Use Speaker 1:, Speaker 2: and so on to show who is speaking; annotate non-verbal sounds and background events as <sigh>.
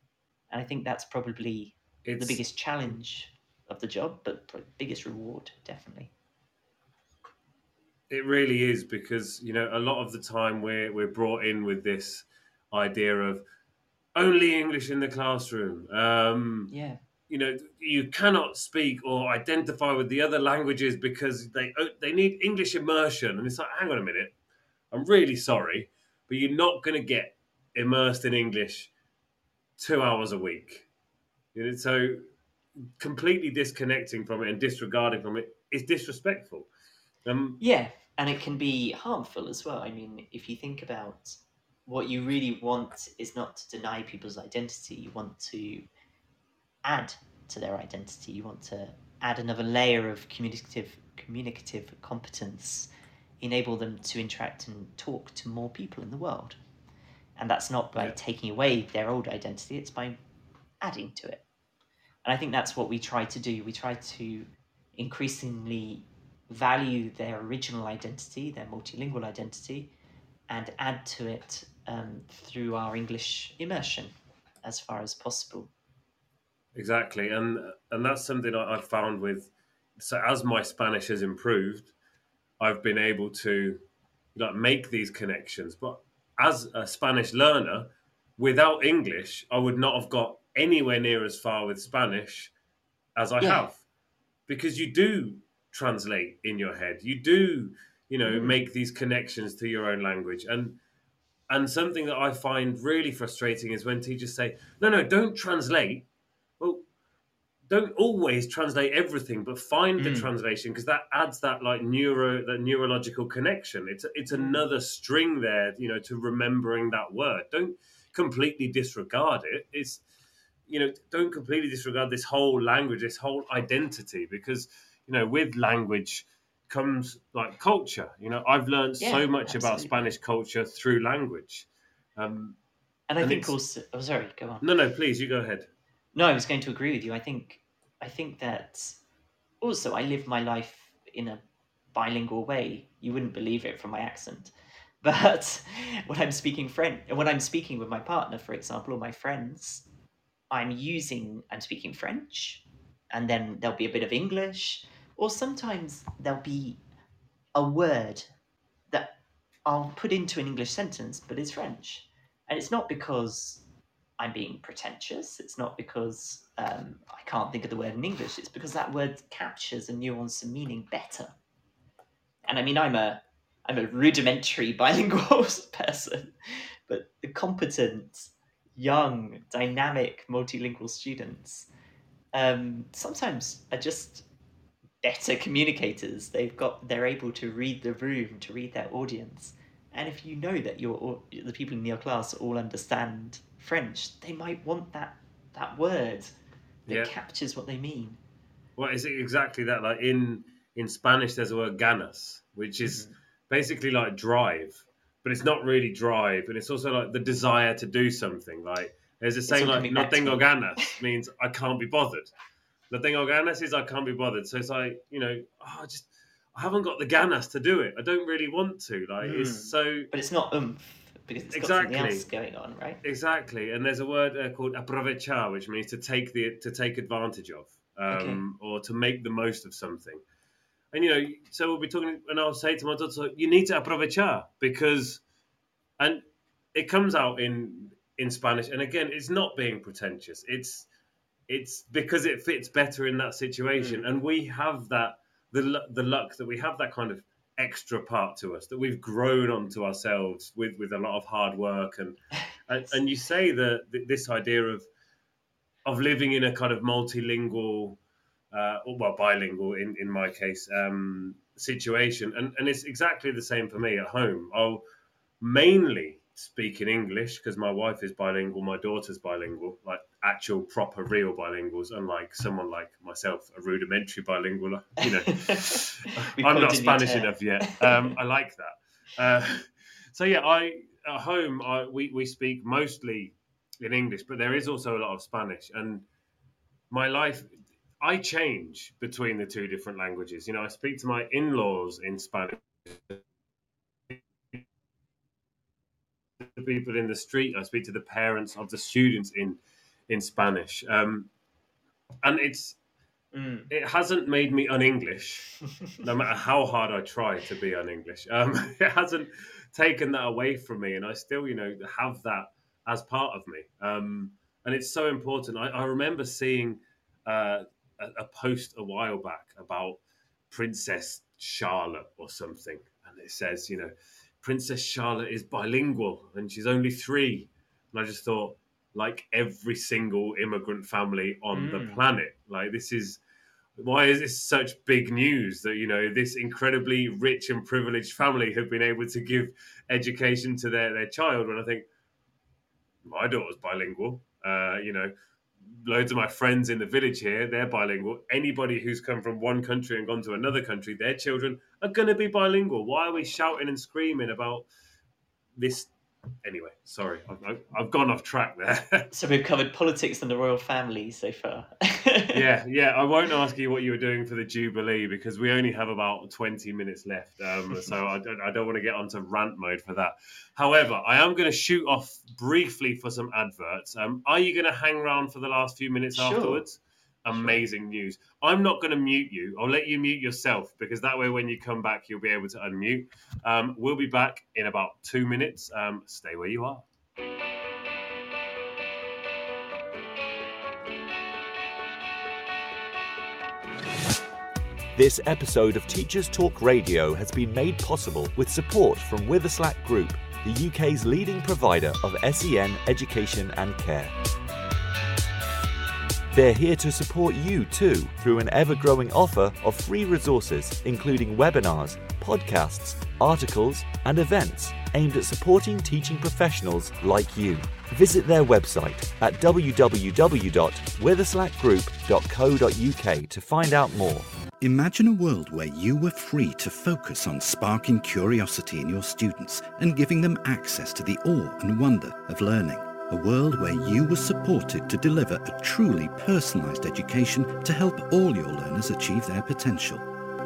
Speaker 1: And I think that's probably
Speaker 2: It's
Speaker 1: the biggest challenge of the job, but the biggest reward, definitely.
Speaker 2: It really is because you know a lot of the time we're we're brought in with this idea of only English in the classroom. Um,
Speaker 1: Yeah.
Speaker 2: You know, you cannot speak or identify with the other languages because they oh, they need English immersion. And it's like, hang on a minute, I'm really sorry, but you're not going to get immersed in English two hours a week. You know, so completely disconnecting from it and disregarding from it is disrespectful. Um,
Speaker 1: Yeah, and it can be harmful as well. I mean, if you think about what you really want is not to deny people's identity, you want to add to their identity. You want to add another layer of communicative communicative competence, enable them to interact and talk to more people in the world. And that's not by
Speaker 2: Yeah.
Speaker 1: taking away their old identity, it's by adding to it. And I think that's what we try to do. We try to increasingly value their original identity, their multilingual identity, and add to it um, through our English immersion as far as possible.
Speaker 2: Exactly, and and that's something I- I've found with. So as my Spanish has improved, I've been able to like make these connections. But as a Spanish learner, without English, I would not have got anywhere near as far with Spanish as I
Speaker 1: Yeah.
Speaker 2: have, because you do translate in your head. You do, you know,
Speaker 1: Mm.
Speaker 2: make these connections to your own language, and and something that I find really frustrating is when teachers say, "No, no, don't translate." Don't always translate everything, but find the
Speaker 1: Mm.
Speaker 2: translation because that adds that like neuro that neurological connection. It's it's another string there, you know, to remembering that word. Don't completely disregard it. It's you know, don't completely disregard this whole language, this whole identity, because you know, with language comes like culture. You know, I've learned so
Speaker 1: Yeah,
Speaker 2: much about. Spanish culture through language. Um,
Speaker 1: And I
Speaker 2: And
Speaker 1: think also, oh, sorry, go on.
Speaker 2: no, no, please, you go ahead.
Speaker 1: No, I was going to agree with you. I think I think that also I live my life in a bilingual way. You wouldn't believe it from my accent. <laughs> But when I'm speaking French, when I'm speaking with my partner, for example, or my friends, I'm using I'm speaking French, and then there'll be a bit of English, or sometimes there'll be a word that I'll put into an English sentence, but it's French, and it's not because I'm being pretentious. It's not because um, I can't think of the word in English. It's because that word captures a nuance and meaning better. And I mean, I'm a I'm a rudimentary <laughs> bilingual person, but the competent, young, dynamic, multilingual students um, sometimes are just better communicators. They've got they're able to read the room, to read their audience. And if you know that your the people in your class all understand French, they might want that that word that
Speaker 2: Yeah.
Speaker 1: captures what they mean.
Speaker 2: Well, it's exactly that. Like in in Spanish, there's a word ganas, which is
Speaker 1: Mm-hmm.
Speaker 2: basically like drive, but it's not really drive, and it's also like the desire to do something. Like there's a saying like "no tengo ganas" <laughs> means I can't be bothered. "No tengo ganas" is I can't be bothered. So it's like you know, oh, I just I haven't got the ganas to do it. I don't really want to. Like
Speaker 1: Mm.
Speaker 2: it's so
Speaker 1: But it's not oomph because it's got something
Speaker 2: Exactly.
Speaker 1: else going on, right?
Speaker 2: Exactly, and there's a word uh, called aprovechar, which means to take the to take advantage of, um, or to make the most of something. And you know, so we'll be talking, and I'll say to my daughter, "You need to aprovechar because," and it comes out in in Spanish. And again, it's not being pretentious. It's it's because it fits better in that situation, and we have that the the luck that we have that kind of extra part to us that we've grown onto ourselves with with a lot of hard work. And <laughs> and, and you say that this idea of of living in a kind of multilingual uh, or well bilingual in in my case um, situation. And and it's exactly the same for me at home. I'll mainly speak in English because my wife is bilingual my daughter's bilingual like actual proper real bilinguals unlike someone like myself a rudimentary bilingual you know <laughs> I'm not Spanish enough yet. Um, I like that. Uh, so yeah, I at home I, we we speak mostly in English, but there is also a lot of Spanish. And my life, I change between the two different languages. You know, I speak to my in-laws in Spanish. The people in the street, I speak to the parents of the students in in Spanish, um, and it's
Speaker 1: Mm.
Speaker 2: it hasn't made me un-English <laughs> no matter how hard I try to be un-English. Um, <laughs> it hasn't taken that away from me, and I still, you know, have that as part of me. Um, and it's so important. I, I remember seeing uh, a, a post a while back about Princess Charlotte or something, and it says, you know, Princess Charlotte is bilingual and she's only three. And I just thought, like every single immigrant family on the
Speaker 1: Mm.
Speaker 2: planet, like this is why is this such big news that you know this incredibly rich and privileged family have been able to give education to their, their child? When i think my daughter's bilingual. Uh, you know loads of my friends in the village here they're bilingual. Anybody who's come from one country and gone to another country their children are going to be bilingual. Why are we shouting and screaming about this anyway sorry i've, I've- gone off track there <laughs>
Speaker 1: So we've covered politics and the royal family so far. <laughs>
Speaker 2: yeah, yeah. I won't ask you what you were doing for the Jubilee because we only have about 20 minutes left. Um, <laughs> so I don't, I don't want to get onto rant mode for that. However, I am going to shoot off briefly for some adverts. Um, are you going to hang around for the last few minutes
Speaker 1: Sure.
Speaker 2: afterwards? Amazing news. I'm not going to mute you. I'll let you mute yourself because that way, when you come back, you'll be able to unmute. Um, we'll be back in about two minutes. Um, stay where you are.
Speaker 3: This episode of Teachers Talk Radio has been made possible with support from Witherslack Group, the UK's leading provider of SEN education and care. They're here to support you too through an ever growing offer of free resources, including webinars, podcasts, articles, and events aimed at supporting teaching professionals like you. Visit their website at www.witherslackgroup.co.uk to find out more.
Speaker 4: Imagine a world where you were free to focus on sparking curiosity in your students and giving them access to the awe and wonder of learning. A world where you were supported to deliver a truly personalised education to help all your learners achieve their potential.